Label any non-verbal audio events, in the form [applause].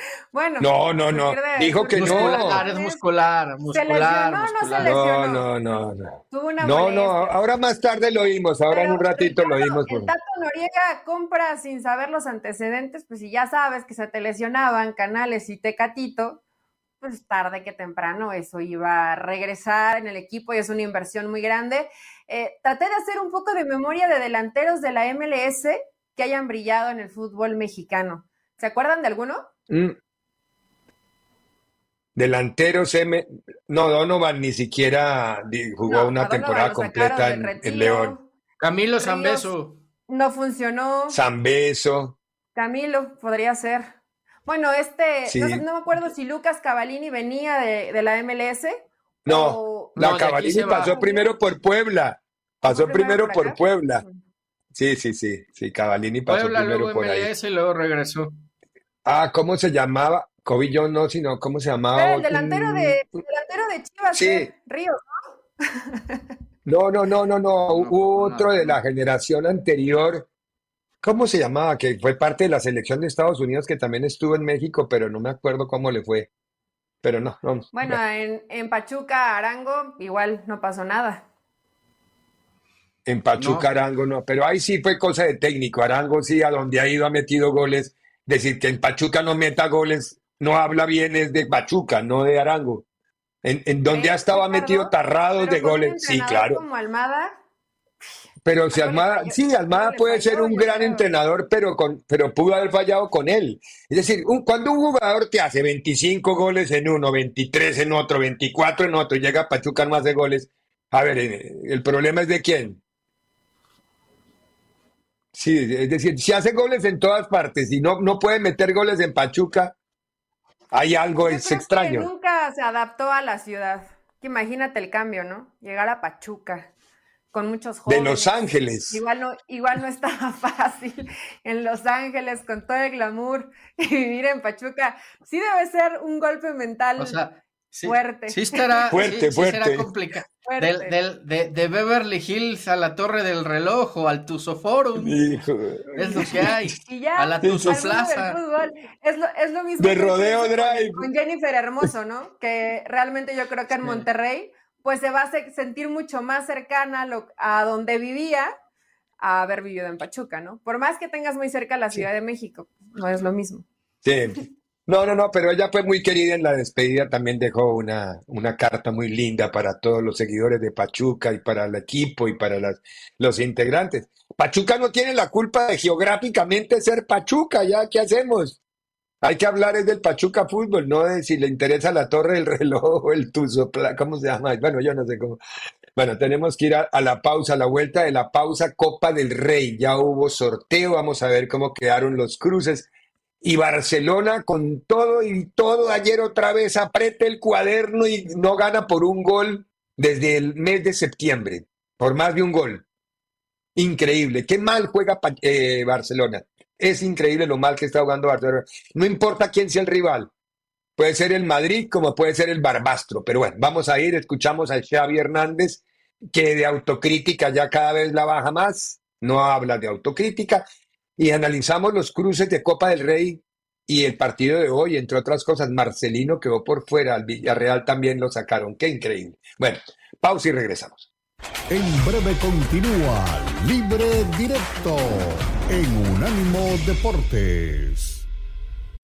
Bueno. No, no, no. Dijo que no. Es muscular, muscular. no, no se lesionó. No, no, no. Tuvo una no, no, ahora más tarde lo oímos, ahora en un ratito lo oímos. El Tato Noriega compra sin saber los antecedentes, pues si ya sabes que se te lesionaban Canales y Tecatito, pues tarde que temprano eso iba a regresar en el equipo y es una inversión muy grande. Eh, traté de hacer un poco de memoria de delanteros de la MLS que hayan brillado en el fútbol mexicano. ¿Se acuerdan de alguno? Mm. Delanteros M. No, Donovan ni siquiera jugó una temporada completa en, León. Camilo Zambeso. No funcionó. Zambeso. Camilo, podría ser. Bueno, este, no, me acuerdo si Lucas Cavalini venía de, la MLS. No, la Cavalini pasó primero por Puebla. Pasó primero, por, Puebla. Sí, sí, sí, sí, Cavalini pasó primero luego por MLS y luego regresó. Ah, ¿cómo se llamaba? Cobillo no, sino ¿cómo se llamaba? el delantero de, delantero de Chivas, sí. Ríos, ¿no? No, no, no, no, Hubo otro de la generación anterior. ¿Cómo se llamaba? Que fue parte de la selección de Estados Unidos que también estuvo en México, pero no me acuerdo cómo le fue. Pero no, no. Bueno, En, en, Pachuca, Arango, igual no pasó nada. En Pachuca, Arango no, pero ahí sí fue cosa de técnico. Arango sí, a donde ha ido ha metido goles Decir que en Pachuca no meta goles, no habla bien es de Pachuca, no de Arango. En, donde ha estado metido tarrados de goles. Sí, claro. Como Almada. Pero si Almada, sí, Almada puede ser un gran entrenador, pero con, pero pudo haber fallado con él. Es decir, cuando un jugador te hace 25 goles en uno, 23 en otro, 24 en otro, y llega a Pachuca no hace goles, a ver, eh, el problema es de quién. Sí, es decir, si hace goles en todas partes y no, no puede meter goles en Pachuca, hay algo es extraño. nunca se adaptó a la ciudad. Imagínate el cambio, ¿no? Llegar a Pachuca con muchos jóvenes. De Los Ángeles. Igual no, igual no estaba [laughs] fácil en Los Ángeles con todo el glamour y vivir en Pachuca. Sí debe ser un golpe mental fuerte. Sí estará, [laughs] fuerte, fuerte. será complicado. Del, de, de, Beverly Hills a la Torre del Reloj o al Tuso Forum. Es lo que hay. a la Tuso Plaza. Es lo, es lo mismo. De Rodeo Drive. Con Jennifer Hermoso, ¿no? Que realmente yo creo que en Monterrey, pues se va a sentir mucho más cercana a, lo, a donde vivía a haber vivido en Pachuca, ¿no? Por más que tengas muy cerca la Ciudad de México, no es lo mismo. Sí. No, no, no, pero ella fue muy querida en la despedida, también dejó una, una carta muy linda para todos los seguidores de Pachuca y para el equipo y para los integrantes. Pachuca no tiene la culpa de geográficamente ser Pachuca, ya, ¿qué hacemos? Hay que hablar es del Pachuca Fútbol, no de si le interesa la torre del reloj el Tuzo, ¿cómo se llama? Bueno, yo no sé cómo. Bueno, tenemos que ir a, a, la pausa, a la vuelta de la pausa Copa del Rey. Ya hubo sorteo, vamos a ver cómo quedaron los cruces y Barcelona con todo y todo ayer otra vez aprieta el cuaderno y no gana por un gol desde el mes de septiembre, por más de un gol. Increíble, qué mal juega eh, Barcelona. Es increíble lo mal que está jugando Barcelona. No importa quién sea el rival. Puede ser el Madrid como puede ser el Barbastro. Pero bueno, vamos a ir, escuchamos a Xavi Hernández, que de autocrítica ya cada vez la baja más. No habla de autocrítica y analizamos los cruces de Copa del Rey y el partido de hoy, entre otras cosas, Marcelino quedó por fuera, al Villarreal también lo sacaron, qué increíble. Bueno, pausa y regresamos. En breve continúa Libre Directo en Unánimo Deportes.